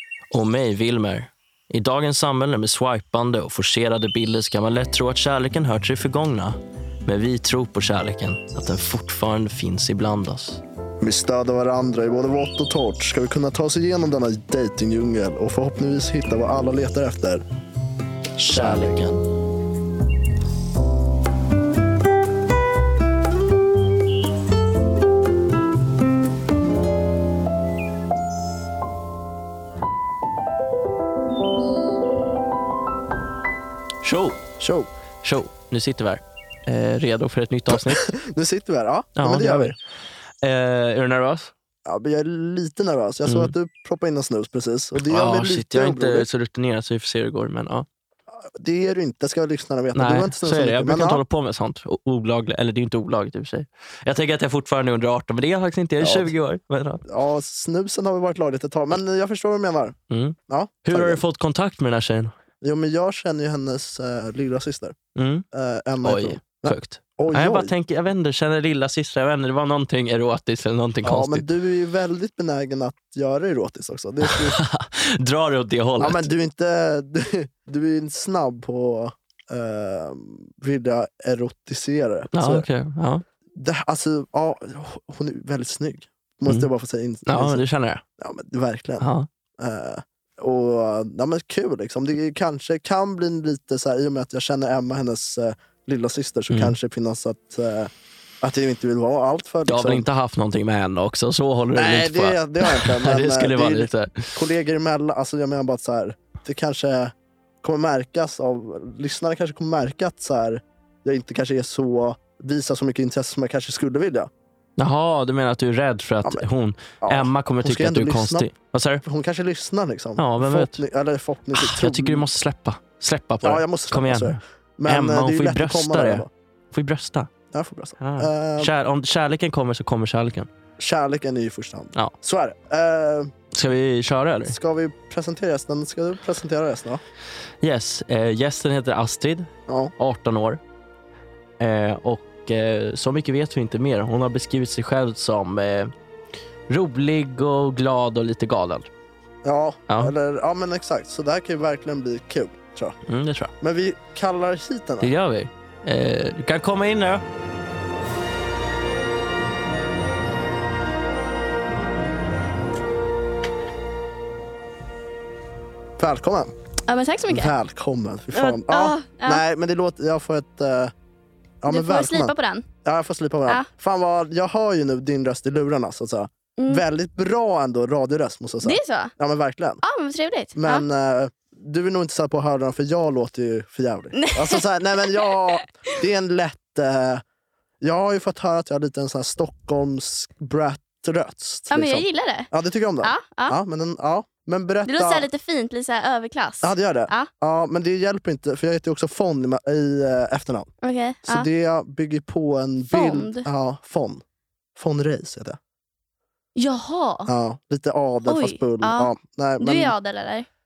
Och mig, Wilmer. I dagens samhälle med swipande och forcerade bilder ska man lätt tro att kärleken hör till det förgångna. Men vi tror på kärleken, att den fortfarande finns ibland oss. Med stöd av varandra i både vått och torrt ska vi kunna ta oss igenom denna dejtingdjungel och förhoppningsvis hitta vad alla letar efter. Kärleken. Tjo! Tjo! Tjo! Nu sitter vi här. Eh, redo för ett nytt avsnitt. Nu sitter vi här. Ja, Ja, men det gör vi. Eh, är du nervös? Ja, men jag är lite nervös. Jag såg Mm. att du proppade in en snus precis. Och det gör Ja, mig shit, lite jag är inte orolig. så rutinerad så vi får se hur det går. Men, ja. Det är du inte, ska lyssnarna veta. du har Nej, inte så snusat är det. mycket, Jag brukar men inte ja. hålla på med sånt. O- Olagligt. Eller det är ju inte olagligt i och för sig. Jag tänker att jag fortfarande är under 18, men det är jag faktiskt inte. Jag är Ja. 20 år. Men, ja. Ja, snusen har väl varit lagligt ett tag, men jag förstår vad du menar. Mm. Ja, Hur har tack. du fått kontakt med den här tjejen? Jo, men jag känner ju hennes eh, lilla syster. Mm. Eh, Emma heter Oj, hon. Nej. sjukt. Oj, Nej, jag bara oj. tänker, jag vet inte, känner lilla syster, jag vet inte, det var någonting erotiskt eller någonting Ja, konstigt. men du är ju väldigt benägen att göra erotiskt också. Det är, Drar det åt det hållet? ja, men du är inte... Du, du är ju inte snabb på eh, vilja erotisera det. Ja, Så, okej. ja. det. Alltså, ja, hon är väldigt snygg. Måste Mm. jag bara få säga. In, ja in- du känner det? ja, men, verkligen. Ja. Eh, och ja, men kul liksom. Det är- kanske kan bli en lite så här, i och med att jag känner Emma, hennes eh, lilla syster, så Mm. kanske det finns att, eh, att jag inte vill vara allt för... Du har väl liksom- inte haft någonting med henne också? Så håller du Nej, lite på? det, det har jag inte. Men, det eh, skulle är vara ju- lite... kollegor emellan. Alltså jag menar bara att så här, det kanske kommer märkas av, lyssnarna kanske kommer märka att så här, jag inte kanske är så, visar så mycket intresse som jag kanske skulle vilja. Jaha, du menar att du är rädd för att Ja, men- hon, Ja. Emma kommer Hon ska tycka att du är ändå lyssna. konstig? Vad sa du? Hon kanske lyssnar liksom. Ja, vem vet? Ah, Förhoppning- Eller förhoppningsvis. Jag tycker du måste släppa. Släppa på Ja, det. jag måste Kom igen så är det. nu. Men Emma, eh, det hon är ju får ju lätt att komma brösta där det. ändå. Får ju brösta. Jag får brösta. Ja. Eh, Kär, om kärleken kommer så kommer kärleken. kärleken är ju i första hand. Ja. Så är det. Ska vi köra eller? Eh, ska vi presentera gästen? Ska du presentera gästen? då? Yes. Eh, gästen heter Astrid, Ja. 18 år. Eh, och eh, så mycket vet vi inte mer. Hon har beskrivit sig själv som eh, rolig och glad och lite galen. Ja. Ja. Eller, ja, men exakt. Så det här kan ju verkligen bli kul, tror jag. Mm, det tror jag. Men vi kallar hit henne. Det gör vi. Eh, du kan komma in nu. Välkommen! Ja, men tack så mycket. Välkommen. Fy fan. Ja, Ja, ja. Nej, men det låter... Jag får ett... eh, ja, du men får välkommen. slipa på den. Ja, jag får slipa på den. Ja. Fan vad, jag hör ju nu din röst i lurarna. Så att säga. Mm. Väldigt bra ändå radioröst måste jag Det säga. är så? Ja, men verkligen. Ja, men vad trevligt. Men eh, du är nog inte så här på hörlurarna för jag låter ju för jävligt. Alltså, så här, nej, men jag, det är en lätt... eh, jag har ju fått höra att jag har lite en sån här Stockholms brat röst. ja. ja, men jag liksom. gillar det. ja, du tycker om den? Ja, ja. Ja, men, den, ja. men berätta. Det låter så här lite fint, lite så här överklass. Ja, det gör det. Ja. men det hjälper inte, för jag heter ju också Fond i, ma- i eh, efternamn. Okej. Så ja. det bygger på en Fond? bild... Ja, Fond. Fond Reis heter jag. Jaha. Ja, lite adel Oj, fast bull. Ja. ja. nej, men Du är adel eller?